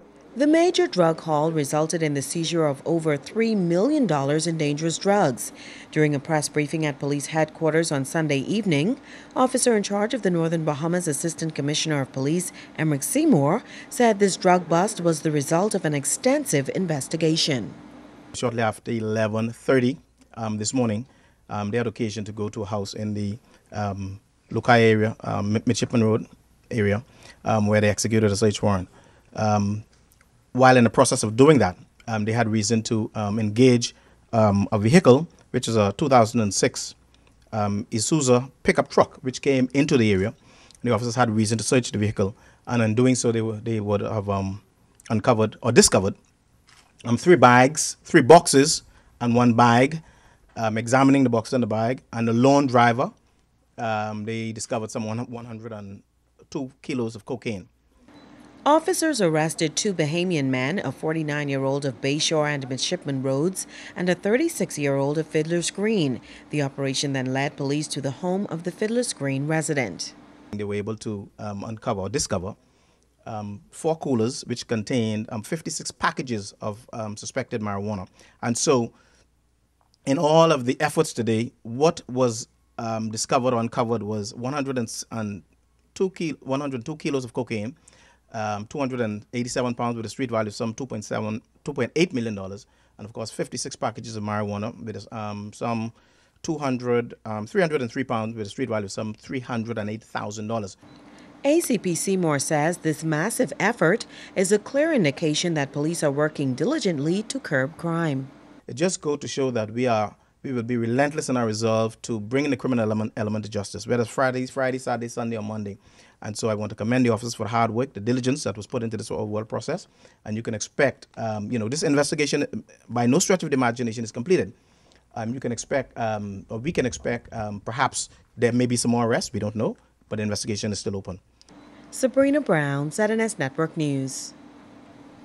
The major drug haul resulted in the seizure of over $3 million in dangerous drugs. During a press briefing at police headquarters on Sunday evening, officer in charge of the Northern Bahamas Assistant Commissioner of Police, Emerick Seymour, said this drug bust was the result of an extensive investigation. Shortly after 11.30 um, this morning, um, they had occasion to go to a house in the um, Lucaya area, um, Midshipman Road area, um, where they executed a search warrant. Um, while in the process of doing that, um, they had reason to engage a vehicle, which is a 2006 um, Isuzu pickup truck, which came into the area. The officers had reason to search the vehicle, and in doing so, they, were, they would have uncovered or discovered um, three bags, three boxes, and one bag. examining the box and the bag, and the lone driver, they discovered some 102 kilos of cocaine. Officers arrested two Bahamian men, a 49 year old of Bayshore and Midshipman Roads and a 36 year old of Fiddler's Green. The operation then led police to the home of the Fiddler's Green resident. They were able to um, uncover or discover um, four coolers which contained um, 56 packages of um, suspected marijuana. And so, in all of the efforts today, what was um, discovered or uncovered was 102, kil- 102 kilos of cocaine um, 287 pounds with a street value of some 2.7, 2.8 million dollars, and of course 56 packages of marijuana with um, some 200, um, 303 pounds with a street value of some 308 thousand dollars. ACP Seymour says this massive effort is a clear indication that police are working diligently to curb crime. It just goes to show that we are we will be relentless in our resolve to bring in the criminal element, element to justice, whether it's Friday, Friday, Saturday, Sunday, or Monday. And so I want to commend the officers for the hard work, the diligence that was put into this overall process. And you can expect, um, you know, this investigation, by no stretch of the imagination, is completed. Um, you can expect, um, or we can expect, um, perhaps there may be some more arrests. We don't know, but the investigation is still open. Sabrina Brown, ZNS Network News.